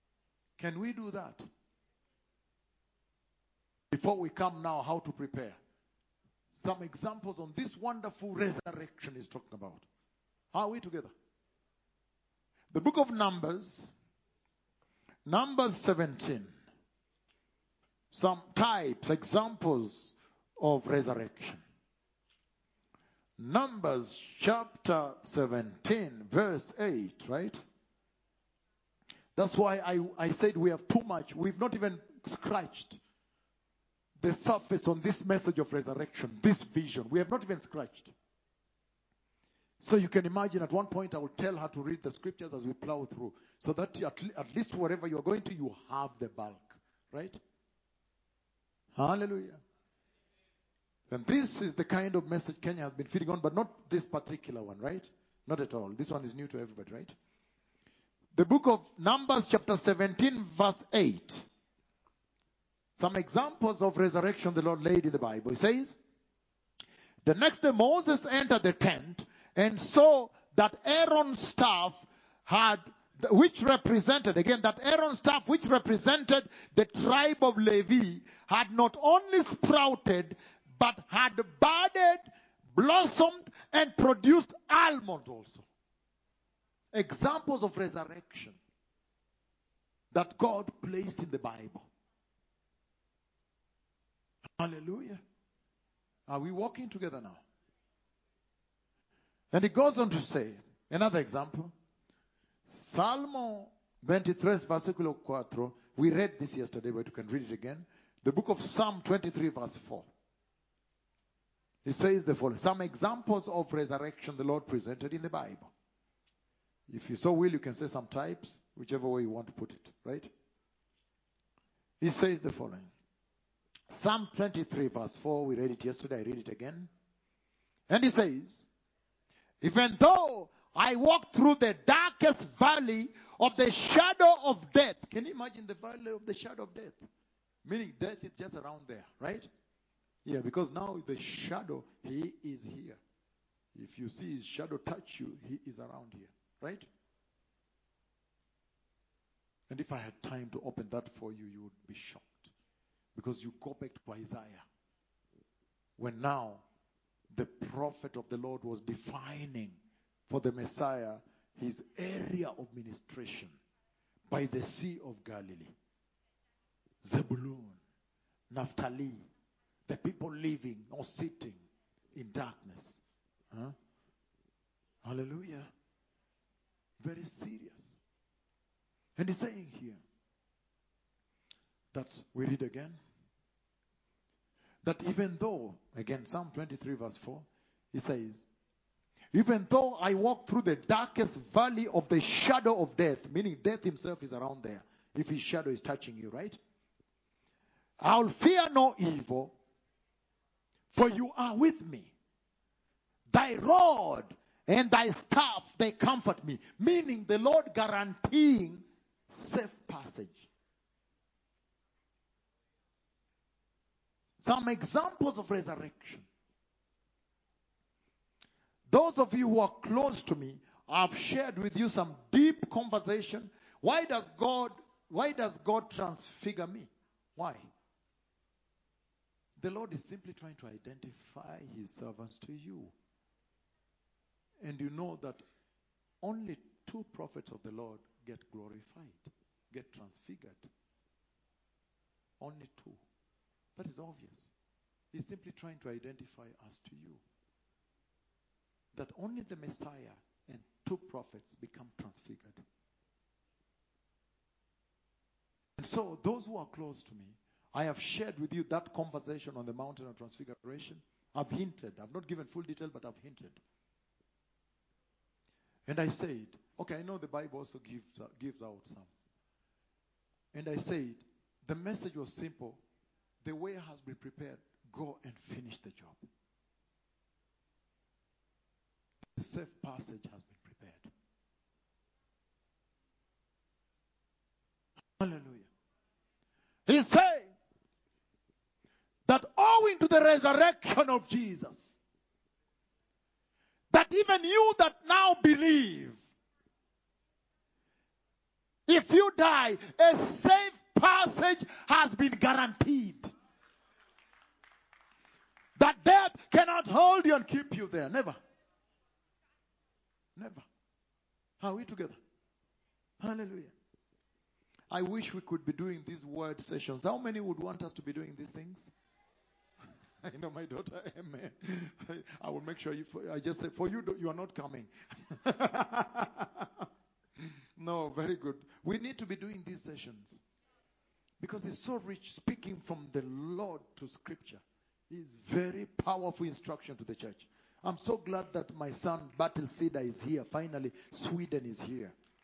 Can we do that? Before we come now, how to prepare. Some examples on this wonderful resurrection is talking about. Are we together? The book of Numbers, Numbers 17. Some types, examples of resurrection. Numbers chapter 17, verse 8, right? That's why I, I said we have too much. We've not even scratched the surface on this message of resurrection, this vision. We have not even scratched. So you can imagine at one point I will tell her to read the scriptures as we plow through. So that at, at least wherever you're going to, you have the bulk. Right? Hallelujah. And this is the kind of message Kenya has been feeding on, but not this particular one, right? Not at all. This one is new to everybody, right? The book of Numbers, chapter 17, verse 8. Some examples of resurrection the Lord laid in the Bible. He says, The next day Moses entered the tent and saw that Aaron's staff had which represented, again, that Aaron's staff, which represented the tribe of Levi, had not only sprouted, but had budded, blossomed, and produced almonds also. Examples of resurrection that God placed in the Bible. Hallelujah. Are we walking together now? And he goes on to say, another example. Salmo 23, versículo 4. We read this yesterday, but you can read it again. The book of Psalm 23, verse 4. It says the following. Some examples of resurrection the Lord presented in the Bible. If you so will, you can say some types, whichever way you want to put it, right? He says the following. Psalm 23, verse 4. We read it yesterday. I read it again. And he says, Even though I walked through the darkest valley of the shadow of death. Can you imagine the valley of the shadow of death? Meaning death is just around there, right? Yeah, because now the shadow, he is here. If you see his shadow touch you, he is around here, right? And if I had time to open that for you, you would be shocked. Because you go back to Isaiah. When now the prophet of the Lord was defining for the Messiah his area of ministration by the Sea of Galilee. Zebulun, Naphtali, the people living or sitting in darkness. Huh? Hallelujah. Very serious. And he's saying here that we read again that even though, again, Psalm 23, verse 4, he says, even though I walk through the darkest valley of the shadow of death, meaning death himself is around there, if his shadow is touching you, right? I'll fear no evil, for you are with me. Thy rod and thy staff, they comfort me. Meaning the Lord guaranteeing safe passage. Some examples of resurrection. Those of you who are close to me, I've shared with you some deep conversation. Why does God, why does God transfigure me? Why? The Lord is simply trying to identify his servants to you. And you know that only two prophets of the Lord get glorified, get transfigured. Only two. That is obvious. He's simply trying to identify us to you that only the Messiah and two prophets become transfigured. And so, those who are close to me, I have shared with you that conversation on the mountain of transfiguration. I've hinted. I've not given full detail, but I've hinted. And I said, okay, I know the Bible also gives, uh, gives out some. And I said, The message was simple. The way has been prepared. Go and finish the job. The safe passage has been prepared. Hallelujah. He's saying that owing to the resurrection of Jesus, that even you that now believe, if you die, a safe passage has been guaranteed. That death cannot hold you and keep you there. Never. Never. Are we together? Hallelujah. I wish we could be doing these word sessions. How many would want us to be doing these things? I know my daughter, amen. I will make sure you, I just say, for you, you are not coming. no, very good. We need to be doing these sessions because it's so rich speaking from the Lord to scripture is very powerful instruction to the church. I'm so glad that my son Battle Sida is here. Finally, Sweden is here.